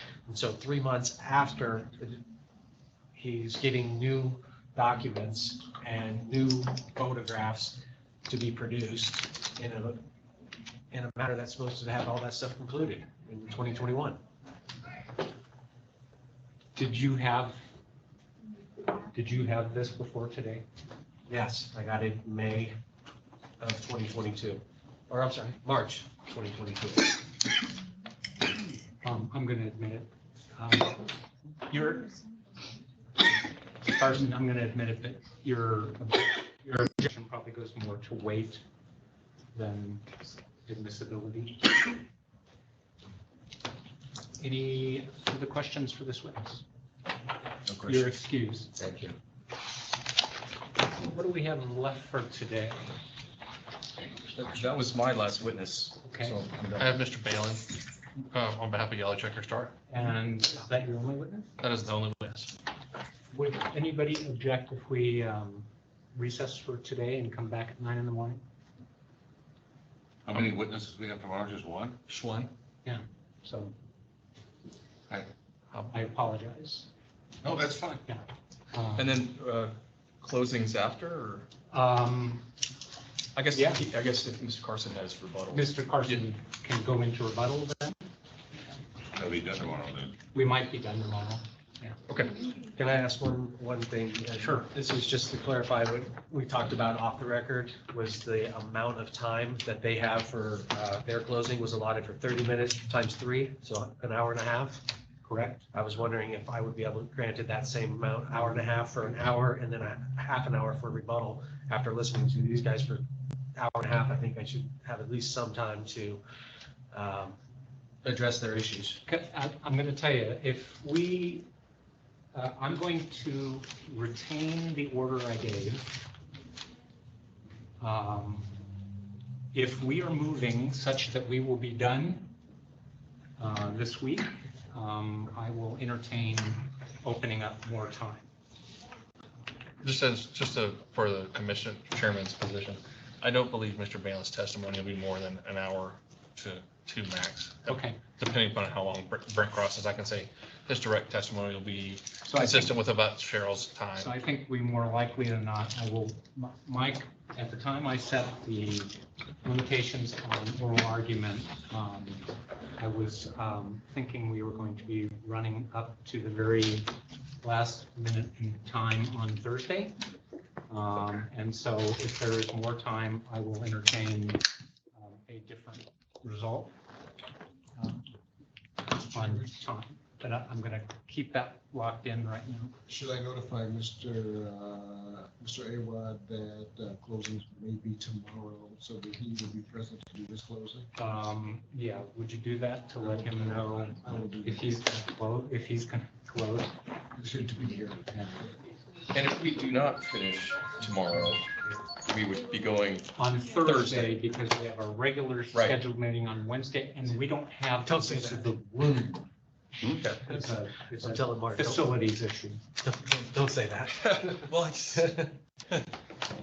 And so three months after, he's getting new documents and new photographs to be produced in a, in a matter that's supposed to have all that stuff concluded in twenty twenty-one. Did you have, did you have this before today? Yes, I got it May of 2022, or I'm sorry, March 2022. Um, I'm gonna admit it. Um, Your, Carson, I'm gonna admit it, but your, your objection probably goes more to weight than admissibility. Any further questions for this witness? No You're question. excused. Thank you. What do we have left for today? That- That was my last witness. Okay. so I'm done. I have Mr. Balin, uh, on behalf of Yellow Checker Star. And is that your only witness? That is the only witness. Would anybody object if we um, recess for today and come back at nine in the morning? How many witnesses we have tomorrow? Just one? Schwan. So um, Aye. I apologize. No, that's fine. Uh, And then uh, closings after, or, um, I guess, Yeah. I guess if Mr. Carson has rebuttal. Mr. Carson can go into rebuttal then. That'll be done tomorrow then. We might be done tomorrow. Okay. Can I ask one, one thing? Sure. This is just to clarify what we talked about off the record, was the amount of time that they have for uh, their closing was allotted for 30 minutes times three, so an hour and a half. Correct? I was wondering if I would be able, granted that same amount, hour and a half for an hour, and then a half an hour for rebuttal. After listening to these guys for hour and a half, I think I should have at least some time to um, address their issues. Okay, I- I'm going to tell you, if we, uh, I'm going to retain the order I gave. Um, If we are moving such that we will be done uh, this week, um, I will entertain opening up more time. Just as, just to- for the commission chairman's position, I don't believe Mr. Balin's testimony will be more than an hour to two max. Okay, Depending upon how long Brent Brent crosses, I can say his direct testimony will be so I think, consistent with about Cheryl's so time. I think we more likely than not, I will, Mike, at the time I set the limitations on oral argument, um, I was um, thinking we were going to be running up to the very last minute in time on Thursday. Um, And so if there is more time, I will entertain um, a different result um, on time. But I- I'm going to keep that locked in right now. Should I notify Mr. uh, Mr. Awad that uh, closings may be tomorrow, so that he will be present to do his closing? Um, yeah, would you do that to let him know I will do if he's gonna close, if he's gonna close? He should be here. And if we do not finish tomorrow, we would be going, On Thursday, Thursday. because we have a regular Right. scheduled meeting on Wednesday, and we don't have. Don't say use of that. The room. Okay. It's a, it's I'm a telling Mark, don't, facilities issue. don't- don't say that. well, it's-